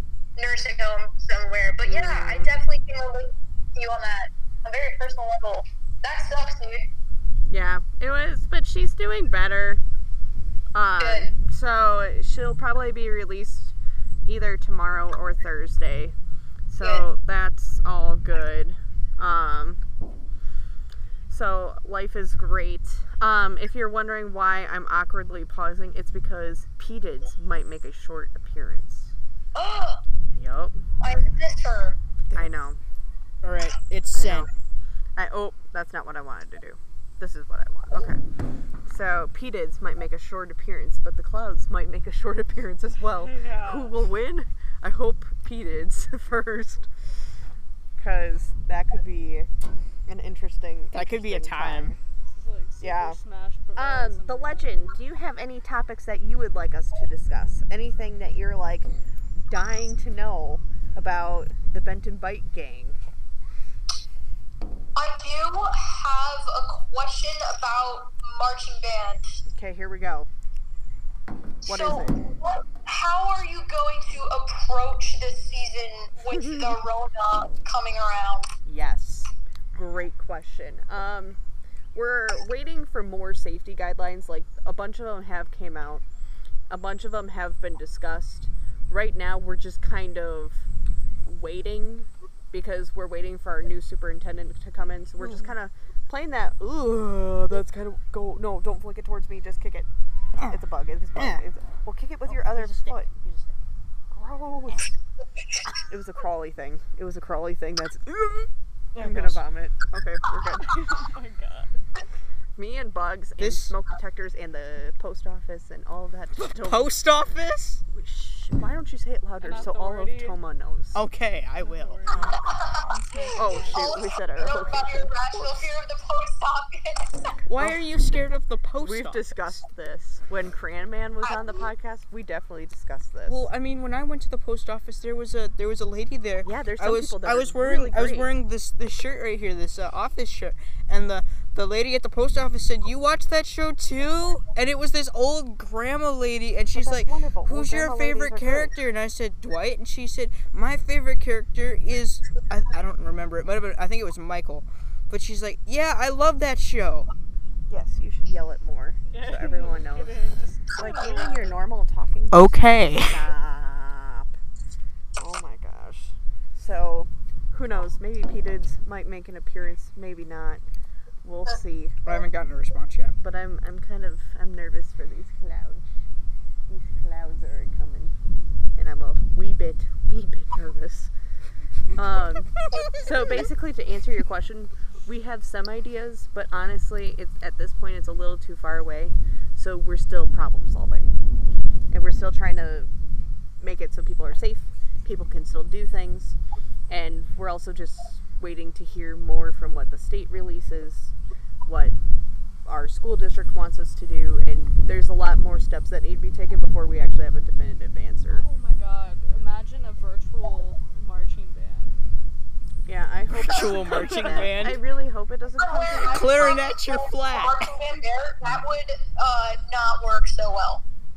nursing home somewhere. But yeah, I definitely can relate to you on that. A very personal level. That sucks, dude. Yeah, it was, but she's doing better. Um, Good. so she'll probably be released either tomorrow or Thursday. So that's all good. Um, So life is great. Um, if you're wondering why I'm awkwardly pausing, it's because Petids might make a short appearance. Oh, Yup, I missed her. I know. All right, it's I know. sent. I oh, that's not what I wanted to do. This is what I want. Okay. So Petids might make a short appearance, but the clouds might make a short appearance as well. Who will win? I hope Petids first, because that could be an interesting. That could be a interesting time. This is like Super Yeah. Smash Bros. Oh, Um, and the Mario. legend. Do you have any topics that you would like us to discuss? Anything that you're like dying to know about the Benton Bite gang? I do have a question about marching band. Okay, here we go. What is so, it? What, how are you going to approach this season with the Rona coming around? Yes. Great question. Um, we're waiting for more safety guidelines. Like a bunch of them have came out. A bunch of them have been discussed. Right now, we're just kind of waiting because we're waiting for our new superintendent to come in. So we're Hmm. just kind of playing that. Ooh, that's kind of go. No, don't flick it towards me. Just kick it. It's a bug. It's a bug. It's, well, kick it Oh, with your other foot. Gross. it was a crawly thing. It was a crawly thing. That's. I'm gonna vomit. Okay, we're good. Oh my god. Me and bugs and This- smoke detectors and the post office and all that. Don't- Post office? Shh, Why don't you say it louder An so all of authority. Toma knows? Okay, I will. Oh, shoot, we said our Don't about your rational fear of the post office. Why are you scared of the post We've office? discussed this when Cran Man was on the podcast. We definitely discussed this. Well, I mean, when I went to the post office, there was a there was a lady there. Yeah, there's I some was people that I are was wearing really I was great. wearing this this shirt right here, this uh, office shirt, and the the lady at the post office said, "You watch that show too?" And it was this old grandma lady, and she's that's like, wonderful. Old "Who's your grandma ladies are favorite great." character?" And I said, "Dwight," and she said, "My favorite character is I, I don't remember it, might have been I think it was Michael." But she's like, "Yeah, I love that show." yes, you should yell it more Yeah. so everyone knows. Just Like even your normal talking. Okay. Stop. Oh my gosh. So, who knows? Maybe Petids might make an appearance. Maybe not. We'll see. I haven't gotten a response yet. But I'm I'm kind of I'm nervous for these clouds. These clouds are coming, and I'm a wee bit wee bit nervous. Um. So basically, to answer your question, we have some ideas, but honestly, it's at this point it's a little too far away. So we're still problem solving, and we're still trying to make it so people are safe, people can still do things, and we're also just waiting to hear more from what the state releases, what our school district wants us to do, and there's a lot more steps that need to be taken before we actually have a definitive answer. Oh my god. Imagine a virtual marching band. Yeah, I hope Virtual marching band. I really hope it doesn't come to that. Clarinets, you're flat. Marching band there, that would uh, not work so well.